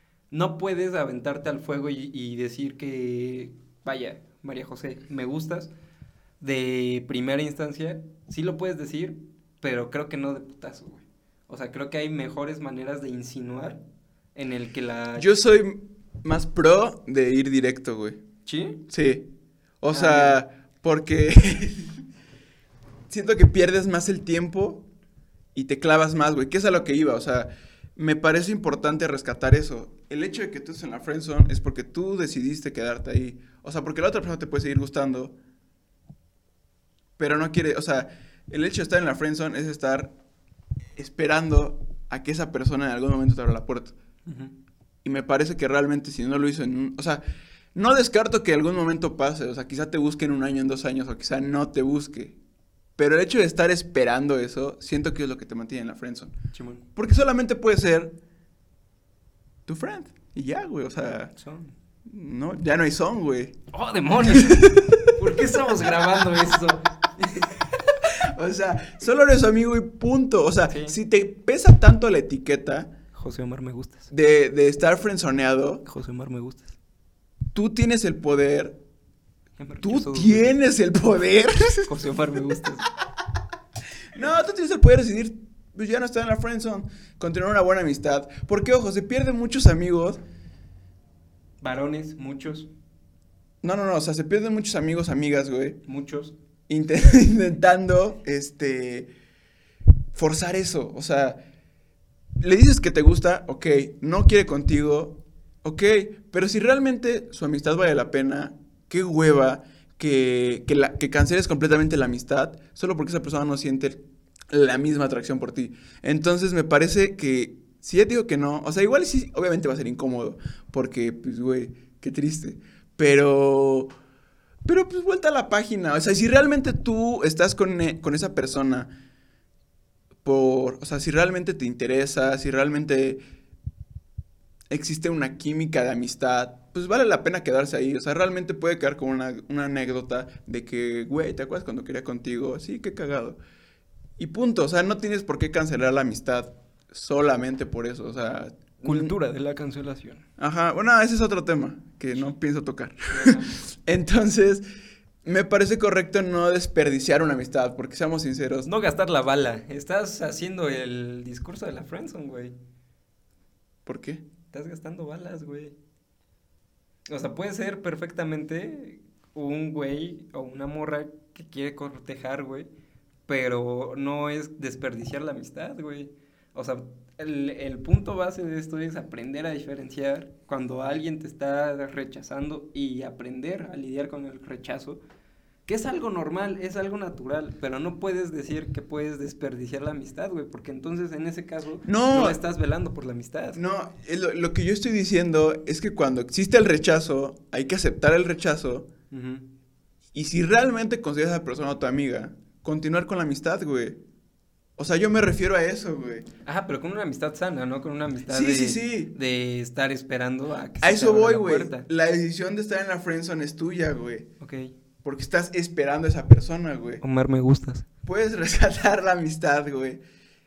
No puedes aventarte al fuego y, y decir que, vaya, María José, me gustas. De primera instancia, sí lo puedes decir, pero creo que no de putazo, güey. O sea, creo que hay mejores maneras de insinuar en el que la... Yo soy más pro de ir directo, güey. ¿Sí? Sí. O Ah, sea, porque siento que pierdes más el tiempo y te clavas más, güey. ¿Qué es a lo que iba? O sea, me parece importante rescatar eso. El hecho de que tú estés en la friendzone es porque tú decidiste quedarte ahí. O sea, porque la otra persona te puede seguir gustando, pero no quiere, o sea, el hecho de estar en la friendzone es estar esperando a que esa persona en algún momento te abra la puerta. Ujú. Y me parece que realmente si no lo hizo en un... O sea, no descarto que algún momento pase. O sea, quizá te busque en un año, en dos años, o quizá no te busque. Pero el hecho de estar esperando eso, siento que es lo que te mantiene en la friendzone. Chimón. Porque solamente puede ser tu friend. Y ya, güey. O sea, Son. no, ya no hay son, güey. ¡Oh, demonios! ¿Por qué estamos grabando esto? O sea, solo eres su amigo y punto. O sea, Sí. si te pesa tanto la etiqueta José Omar, me gustas. de, de estar friendzoneado, José Omar, me gustas. tú tienes el poder. Ya me rechazó Tú dos veces. tienes el poder. José Omar, me gustas. No, tú tienes el poder de decidir, pues ya no estar en la friendzone, continuar una buena amistad. Porque, ojo, se pierden muchos amigos. Varones, muchos, No, no, no, o sea, se pierden muchos amigos, amigas, güey. muchos. inte- intentando, este, forzar eso. O sea, le dices que te gusta, ok, no quiere contigo, ok. Pero si realmente su amistad vale la pena, qué hueva que, que, la, que canceles completamente la amistad solo porque esa persona no siente la misma atracción por ti. Entonces me parece que si ya te digo que no, o sea, igual sí, obviamente va a ser incómodo, porque, pues, güey, qué triste. Pero, pero pues vuelta a la página. O sea, si realmente tú estás con, e- con esa persona, por, o sea, si realmente te interesa, si realmente existe una química de amistad, pues vale la pena quedarse ahí. O sea, realmente puede quedar como una, una anécdota de que, güey, ¿te acuerdas cuando quería contigo? Sí, qué cagado. Y punto. O sea, no tienes por qué cancelar la amistad solamente por eso. O sea... Cultura de la cancelación. Ajá, bueno, ah, ese es otro tema que no pienso tocar. Entonces, me parece correcto no desperdiciar una amistad, porque seamos sinceros. No gastar la bala. Estás haciendo el discurso de la friendzone, güey. ¿Por qué? Estás gastando balas, güey. O sea, puede ser perfectamente un güey o una morra que quiere cortejar, güey. Pero no es desperdiciar la amistad, güey. O sea, el, el punto base de esto es aprender a diferenciar cuando alguien te está rechazando y aprender a lidiar con el rechazo. Que es algo normal, es algo natural, pero no puedes decir que puedes desperdiciar la amistad, güey, porque entonces en ese caso No. estás velando por la amistad. No, eh, lo, lo que yo estoy diciendo es que cuando existe el rechazo, hay que aceptar el rechazo. Ujú. Y si realmente consideras a esa persona tu amiga, continuar con la amistad, güey. O sea, yo me refiero a eso, güey. Ajá, pero con una amistad sana, ¿no? Con una amistad Sí, de, sí, sí. de estar esperando a que A se te eso abra voy, la güey. puerta. La decisión de estar en la friendzone es tuya, güey. Ok. Porque estás esperando a esa persona, güey. Omar, me gustas. Puedes rescatar la amistad, güey.